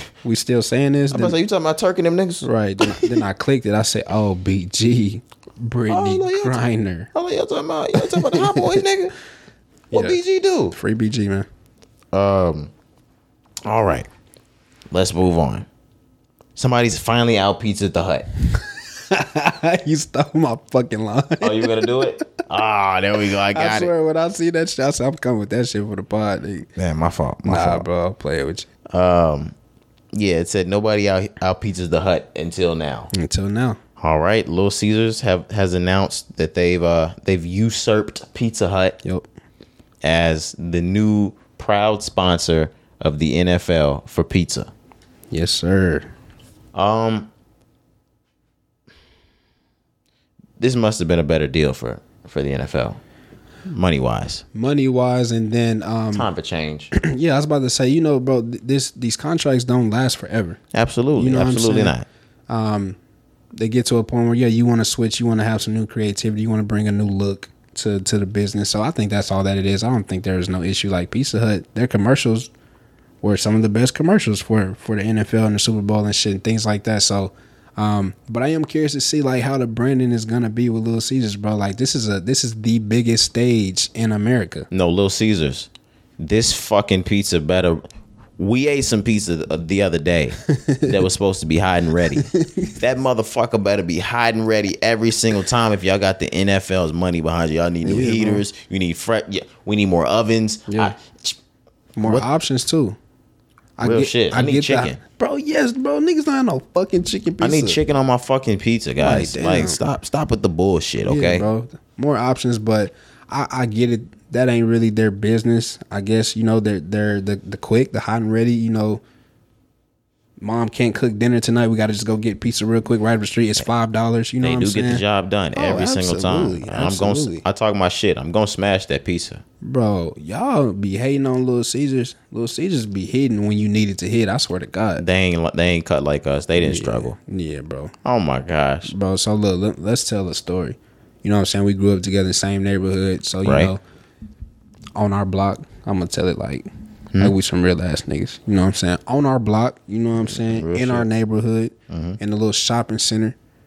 we still saying this? I'm about to say, you talking about Turk and them niggas? right. Then, then I clicked it. I said, oh, BG, Brittany Oh, yeah. Griner. I'm like, y'all talking about, y'all talking about the hot boys, nigga? What Yeah. BG do? Free BG, man. Um, all right, let's move on. Somebody's finally out pizza at the hut. you stole my fucking line. Oh, you gonna do it? Ah, there we go. I I got it. swear, when I see that shit, I said, I'm coming with that shit for the pod. Nigga. Man, my fault. My Nah, fault. bro, I'll play it with you. Yeah, it said nobody out out pizzas the hut until now. Until now. All right, Little Caesars have has announced that they've uh they've usurped Pizza Hut Yup. as the new proud sponsor of the NFL for pizza. Yes, sir. Um, This must have been a better deal for for the NFL, money wise. Money wise, and then um, Time for change. Yeah, I was about to say, you know, bro, th- this these contracts don't last forever. Absolutely, You know what I'm absolutely saying? not. They get to a point where yeah, you want to switch, you want to have some new creativity, you want to bring a new look to to the business. So I think that's all that it is. I don't think there is no issue like Pizza Hut. Their commercials were some of the best commercials for for the NFL and the Super Bowl and shit and things like that. So um, but I am curious to see like how the branding is gonna be with Little Caesars, bro. Like this is a this is the biggest stage in America. No, Little Caesars. This fucking pizza better. We ate some pizza th- the other day that was supposed to be hot and ready. That motherfucker better be hot and ready every single time. If y'all got the NFL's money behind you, y'all need new Yeah, bro. heaters. You need fre- yeah, We need more ovens. Yeah. I- More What- options too. I Real shit. I need the- chicken. bro. Yes, bro. Niggas not no fucking chicken pizza. I need chicken on my fucking pizza, guys. Like, Like, damn. stop, stop with the bullshit, Yeah, okay? bro. More options, but I, I get it. That ain't really their business. I guess you know they're they're the the quick, the hot and ready. You know, mom can't cook dinner tonight. We got to just go get pizza real quick right up the street. It's five dollars. You know they what do I'm get saying? the job done Oh, every single time. absolutely, And I'm going. absolutely. I talk my shit. I'm gonna smash that pizza. bro. Y'all be hating on Little Caesars. Little Caesars be hitting when you need it to hit. I swear to God. They ain't. li- They ain't cut like us. They didn't struggle. Yeah, bro. Oh my gosh. bro. So look, let, let's tell a story. You know what I'm saying? We grew up together in the same neighborhood, so you Right. know, on our block, I'm gonna tell it like, like we some real ass niggas. You know what I'm saying? On our block, you know what I'm saying? Hmm. Real in our shit. Mm-hmm. neighborhood, in the little shopping center,